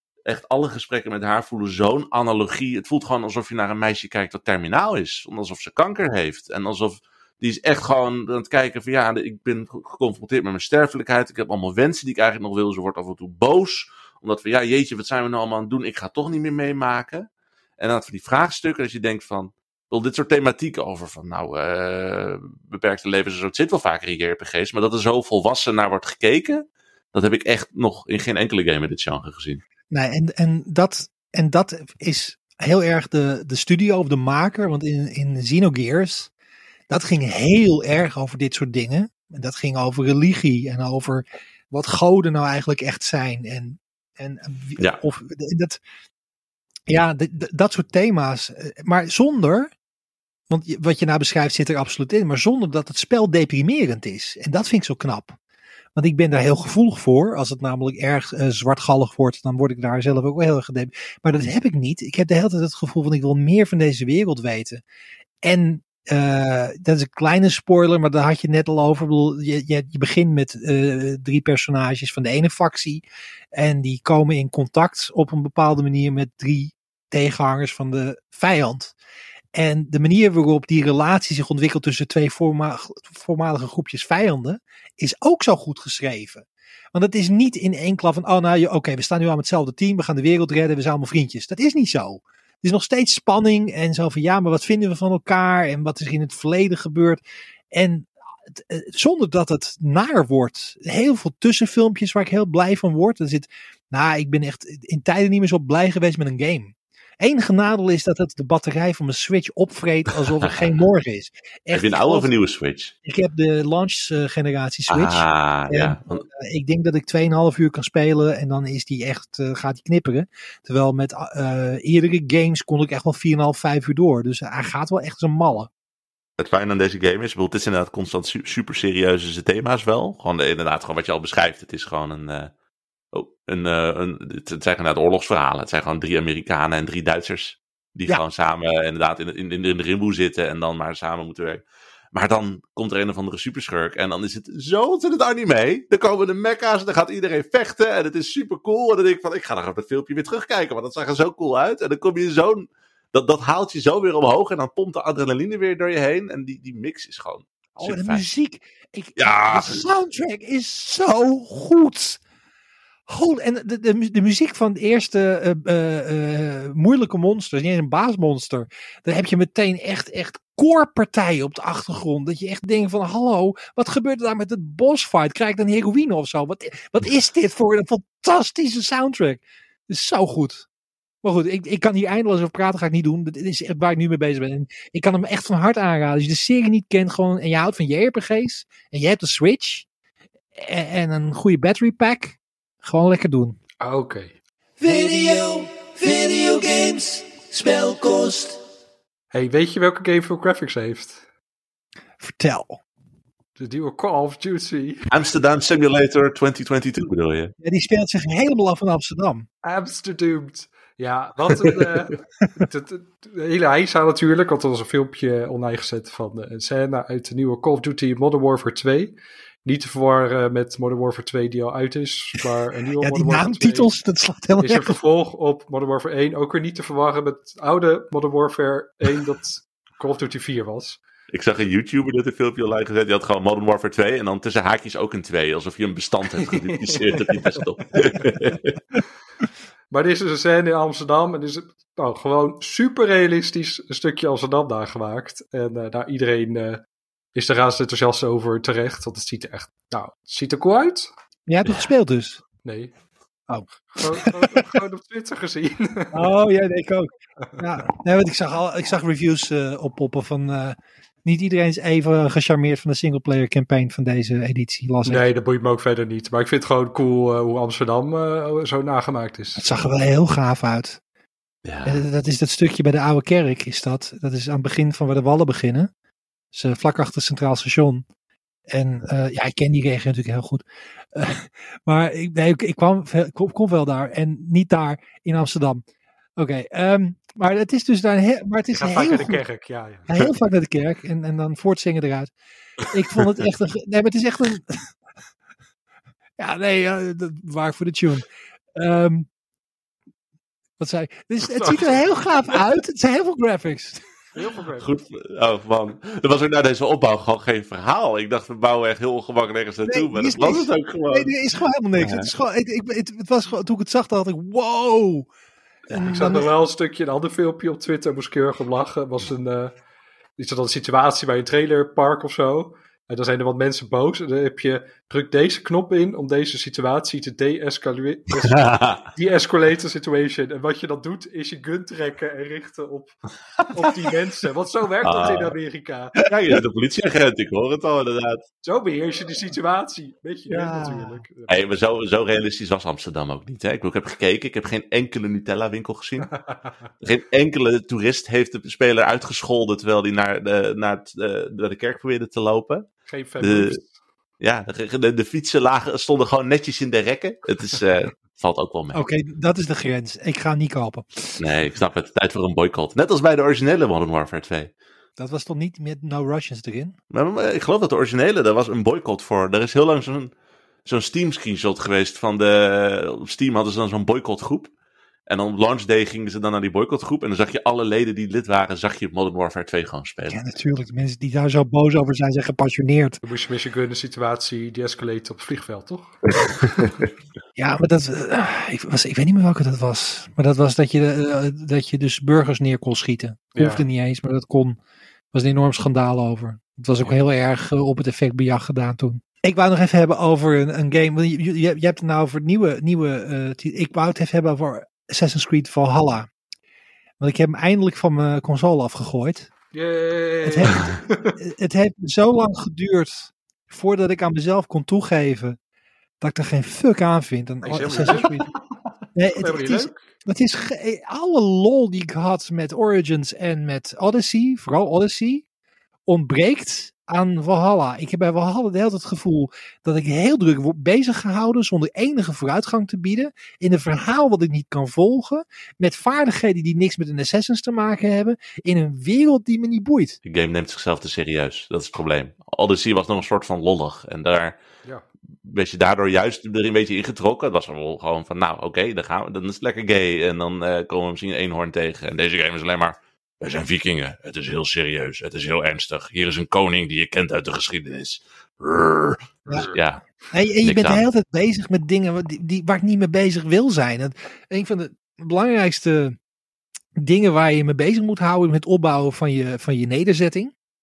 echt alle gesprekken met haar voelen zo'n analogie. Het voelt gewoon alsof je naar een meisje kijkt dat terminaal is. Alsof ze kanker heeft. En alsof die is echt gewoon aan het kijken van ja, ik ben geconfronteerd met mijn sterfelijkheid. Ik heb allemaal wensen die ik eigenlijk nog wil. Ze wordt af en toe boos. Omdat we, ja jeetje, wat zijn we nou allemaal aan het doen? Ik ga toch niet meer meemaken. En dan van die vraagstukken dat je denkt van, wel dit soort thematieken over van nou, eh, beperkte levens en zo. Het zit wel vaker in JRPG's, maar dat er zo volwassen naar wordt gekeken. Dat heb ik echt nog in geen enkele game in dit genre gezien. Nee, en, en, dat, en dat is heel erg de, de studio of de maker. Want in, in Xenogears, dat ging heel erg over dit soort dingen. En dat ging over religie en over wat goden nou eigenlijk echt zijn. En, en, Ja. of, dat, Ja, dat soort thema's. eh, Maar zonder, want wat je nou beschrijft zit er absoluut in, maar zonder dat het spel deprimerend is. En dat vind ik zo knap. Want ik ben daar heel gevoelig voor. Als het namelijk erg eh, zwartgallig wordt, dan word ik daar zelf ook wel heel erg. Maar dat heb ik niet. Ik heb de hele tijd het gevoel van ik wil meer van deze wereld weten. En eh, dat is een kleine spoiler, maar daar had je net al over. Je, je begint met eh, drie personages van de ene factie. En die komen in contact op een bepaalde manier met drie tegenhangers van de vijand. En de manier waarop die relatie zich ontwikkelt tussen twee voorma- voormalige groepjes vijanden is ook zo goed geschreven. Want het is niet in één klap van, oh nou, oké, we staan nu aan hetzelfde team, we gaan de wereld redden, we zijn allemaal vriendjes. Dat is niet zo. Er is nog steeds spanning en zo van, ja, maar wat vinden we van elkaar en wat is er in het verleden gebeurd. En eh, zonder dat het naar wordt. Heel veel tussenfilmpjes waar ik heel blij van word. Er zit, nou, ik ben echt in tijden niet meer zo blij geweest met een game. Enige nadeel is dat het de batterij van mijn Switch opvreet alsof er geen morgen is. Echt, Heb je een oude of een nieuwe Switch? Ik heb de launch eh, generatie Switch. Ah, En, ja. Eh, ik denk dat ik 2,5 uur kan spelen en dan is die echt, eh, gaat die knipperen. Terwijl met eh, eerdere games kon ik echt wel 4,5, 5 uur door. Dus hij gaat wel echt een malle. Het fijne aan deze game is, het is inderdaad constant su- super serieuze thema's wel. Gewoon de- inderdaad, gewoon wat je al beschrijft. Het is gewoon een, oh, een, eh, een het, het zijn inderdaad oorlogsverhalen. Het zijn gewoon drie Amerikanen en drie Duitsers. Die Ja. gewoon samen inderdaad in, in, in, in de rimboe zitten en dan maar samen moeten werken. Maar dan komt er een of andere superschurk en dan is het zo ontzettend anime. Dan komen de mekka's en dan gaat iedereen vechten en het is super cool. En dan denk ik van, ik ga nog het filmpje weer terugkijken, want dat zag er zo cool uit. En dan kom je in zo'n, dat, dat haalt je zo weer omhoog en dan pompt de adrenaline weer door je heen. En die, die mix is gewoon Oh, de muziek. Ik, Ja. De soundtrack is zo goed. Goed, en de, de, de muziek van het eerste eh, eh, moeilijke monster, niet een baasmonster. Dan heb je meteen echt, echt koorpartijen op de achtergrond. Dat je echt denkt van, hallo, wat gebeurt er daar met het bossfight? Krijg ik dan heroïne of zo? Wat, wat is dit voor een fantastische soundtrack? Het is zo goed. Maar goed, ik, ik kan hier eindeloos over praten, ga ik niet doen. Dit is waar ik nu mee bezig ben. En ik kan hem echt van harte aanraden. Als je de serie niet kent gewoon, en je houdt van JRPG's, en je hebt een Switch, en een goede battery pack, gewoon lekker doen. Ah, Oké. Video, videogames, spelkost. Hey, weet je welke game veel graphics heeft? Vertel. De nieuwe Call of Duty. Amsterdam Simulator 2022 bedoel je? Ja, die speelt zich helemaal af van Amsterdam. Amsterdam. Ja, wat een... eh, het, het- het hele heisa natuurlijk, want er was een filmpje online gezet van eh, een scène uit de nieuwe Call of Duty Modern Warfare 2. Niet te verwarren met Modern Warfare 2 die al uit is, maar een nieuwe Ja, die Modern Warfare 2 naamtitels, dat slaat helemaal is een vervolg op Modern Warfare 1. Ook weer niet te verwarren met het oude Modern Warfare 1 dat Call of Duty 4 was. Ik zag een YouTuber dat een filmpje online gezet. Die had gewoon Modern Warfare 2 en dan tussen haakjes ook een 2. Alsof je een bestand hebt gedupliceerd op je desktop. Maar dit is dus een scène in Amsterdam en is het nou, gewoon super realistisch een stukje Amsterdam daar gemaakt. En eh daar iedereen eh, is er razend enthousiast over terecht, want het ziet er echt, nou, het ziet er cool uit. Jij hebt het gespeeld dus. Nee. Oh. Gewoon, gewoon, gewoon op Twitter gezien. Oh ja, nee, ik ook. Ja, nee, want ik zag, al, ik zag reviews eh, oppoppen van... eh, niet iedereen is even gecharmeerd van de singleplayer campaign van deze editie, las ik. Nee, dat boeit me ook verder niet. Maar ik vind het gewoon cool eh, hoe Amsterdam eh, zo nagemaakt is. Het zag er wel heel gaaf uit. ja. Dat is dat stukje bij de Oude Kerk, is dat. Dat is aan het begin van waar de wallen beginnen. Dus eh, vlak achter het Centraal Station. En eh, ja, ik ken die regio natuurlijk heel goed. Maar ik, nee, ik, ik kwam, ik kom, wel daar. En niet daar in Amsterdam. Oké, ehm, maar het is dus daar een heel, maar het is een vaak heel naar de kerk, ja. ja. ja, heel vaak naar de kerk en, en dan voortzingen eruit. Ik vond het echt een, nee, maar het is echt een, ja, nee, dat, waar voor de tune. Ehm, wat zei ik? Dus het ziet er heel gaaf uit. Het zijn heel veel graphics. Heel. Goed, oh man. Er was ook na deze opbouw gewoon geen verhaal. Ik dacht, we bouwen echt heel ongemakkelijk ergens naartoe. Nee, maar dat is was het ook gewoon. Nee, er is gewoon helemaal niks. Ja. Het, is gewoon, ik, ik, het, het was gewoon, toen ik het zag, dacht ik, wow. Ik zag nog wel een stukje, een ander filmpje op Twitter, moest ik heel erg om lachen. was een, eh iets van een situatie bij een trailerpark of zo. En dan zijn er wat mensen boos. En dan heb je, druk deze knop in om deze situatie te de-escaleren. De-escalate the situation. En wat je dan doet, is je gun trekken en richten op, op die mensen. Want zo werkt dat Ah. in Amerika. Ja, je bent een politieagent, ik hoor het al inderdaad. Zo beheers je de situatie. Weet je Ja. natuurlijk. Hey, maar zo, zo realistisch was Amsterdam ook niet. Hè? Ik, bedoel, ik heb gekeken, ik heb geen enkele Nutella-winkel gezien. geen enkele toerist heeft de speler uitgescholden terwijl hij naar de, naar, het, eh, naar de kerk probeerde te lopen. Geen. De- Ja, de, de, de fietsen lagen, stonden gewoon netjes in de rekken. Het is, eh, valt ook wel mee. Oké, dat is de grens. Ik ga niet kopen. Nee, ik snap het. Tijd voor een boycott. Net als bij de originele Modern Warfare 2. Dat was toch niet met No Russians erin? Maar, maar ik geloof dat de originele, daar was een boycott voor. Er is heel lang zo'n zo'n Steam screenshot geweest van de... Op Steam hadden ze dan zo'n boycottgroep. En dan op launch day gingen ze dan naar die boycottgroep. En dan zag je alle leden die lid waren, zag je Modern Warfare 2 gewoon spelen. Ja, natuurlijk. De mensen die daar zo boos over zijn, zijn gepassioneerd. Dan moest je met je gun de situatie de-escalate op het vliegveld, toch? Ja, maar dat, eh, ik, was, ik weet niet meer welke dat was. Maar dat was dat je, eh, dat je dus burgers neer kon schieten. Ja. Hoefde niet eens, maar dat kon. was een enorm schandaal over. Het was ook heel erg eh, op het effectbejag gedaan toen. Ik wou nog even hebben over een, een game. Je, je, je hebt het nou over nieuwe. nieuwe eh, ik wou het even hebben over Assassin's Creed Valhalla. Want ik heb hem eindelijk van mijn console afgegooid. Het heeft, het heeft zo lang geduurd voordat ik aan mezelf kon toegeven dat ik er geen fuck aan vind. Aan Is Assassin's. Creed. Nee, het, is, het is ge- alle lol die ik had met Origins en met Odyssey, vooral Odyssey, ontbreekt aan Valhalla. Ik heb bij Valhalla de hele tijd het gevoel dat ik heel druk word bezig gehouden zonder enige vooruitgang te bieden. In een verhaal wat ik niet kan volgen. Met vaardigheden die niks met een Assassins te maken hebben. In een wereld die me niet boeit. De game neemt zichzelf te serieus. Dat is het probleem. Odyssey was nog een soort van lollig. En daar Ja. werd je daardoor juist er een beetje ingetrokken. Het was er wel gewoon van, nou oké, dan gaan we. Dan is het lekker gay. En dan eh, komen we misschien een eenhoorn tegen. En deze game is alleen maar, wij zijn vikingen. Het is heel serieus. Het is heel ernstig. Hier is een koning die je kent uit de geschiedenis. Rrr. Dus ja, En, je- en je bent de aan. hele tijd bezig met dingen die, die, waar ik niet mee bezig wil zijn. Het, een van de belangrijkste dingen waar je mee bezig moet houden met het opbouwen van je, van je nederzetting.